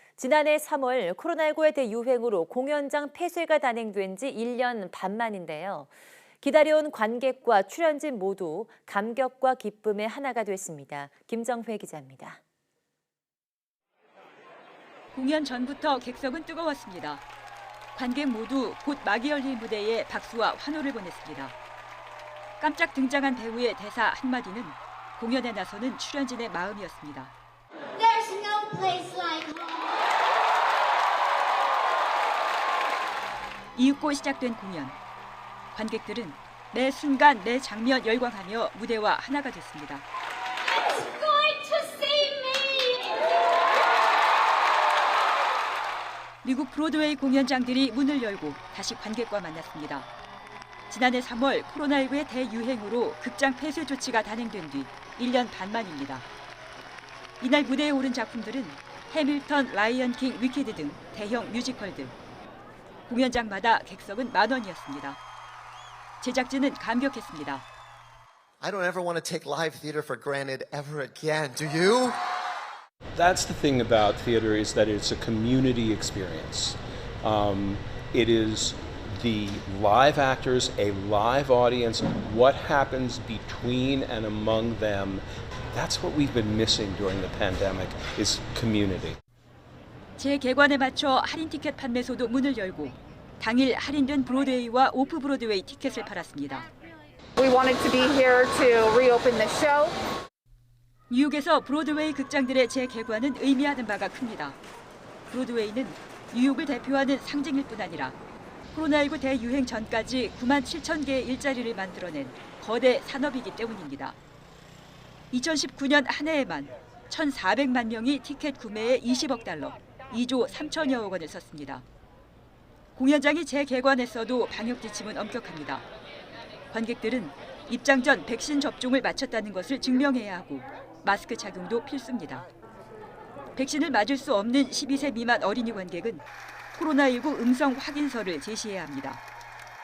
지난해 3월 코로나19의 대유행으로 공연장 폐쇄가 단행된 지 1년 반 만인데요. 기다려온 관객과 출연진 모두 감격과 기쁨의 하나가 됐습니다. 김정회 기자입니다. 공연 전부터 객석은 뜨거웠습니다. 관객 모두 곧 막이 열릴 무대에 박수와 환호를 보냈습니다. 깜짝 등장한 배우의 대사 한마디는 공연에 나서는 출연진의 마음이었습니다. No like. 이윽고 시작된 공연. 관객들은 매 순간 매 장면 열광하며 무대와 하나가 됐습니다. 미국 브로드웨이 공연장들이 문을 열고 다시 관객과 만났습니다. 지난해 3월 코로나19의 대유행으로 극장 폐쇄 조치가 단행된 뒤 1년 반 만입니다. 이날 무대에 오른 작품들은 해밀턴, 라이언 킹, 위키드 등 대형 뮤지컬들. 공연장마다 객석은 만 원이었습니다. 제작진은 감격했습니다. I don't ever want to take live theater for granted ever again. Do you? That's the thing about theater is that it's a community experience. Um, it is the live actors, a live audience. What happens between and among them? That's what we've been missing during the pandemic is community. 재개관에 맞춰 할인 티켓 판매소도 문을 열고 당일 할인된 브로드웨이와 오프 브로드웨이 티켓을 팔았습니다. We wanted to be here to reopen the show. 뉴욕에서 브로드웨이 극장들의 재개관은 의미하는 바가 큽니다. 브로드웨이는 뉴욕을 대표하는 상징일 뿐 아니라 코로나19 대유행 전까지 9만 7천 개의 일자리를 만들어낸 거대 산업이기 때문입니다. 2019년 한 해에만 1,400만 명이 티켓 구매에 20억 달러, 2조 3천여억 원을 썼습니다. 공연장이 재개관했어도 방역 지침은 엄격합니다. 관객들은 입장 전 백신 접종을 마쳤다는 것을 증명해야 하고 마스크 착용도 필수입니다. 백신을 맞을 수 없는 12세 미만 어린이 관객은 코로나19 음성 확인서를 제시해야 합니다.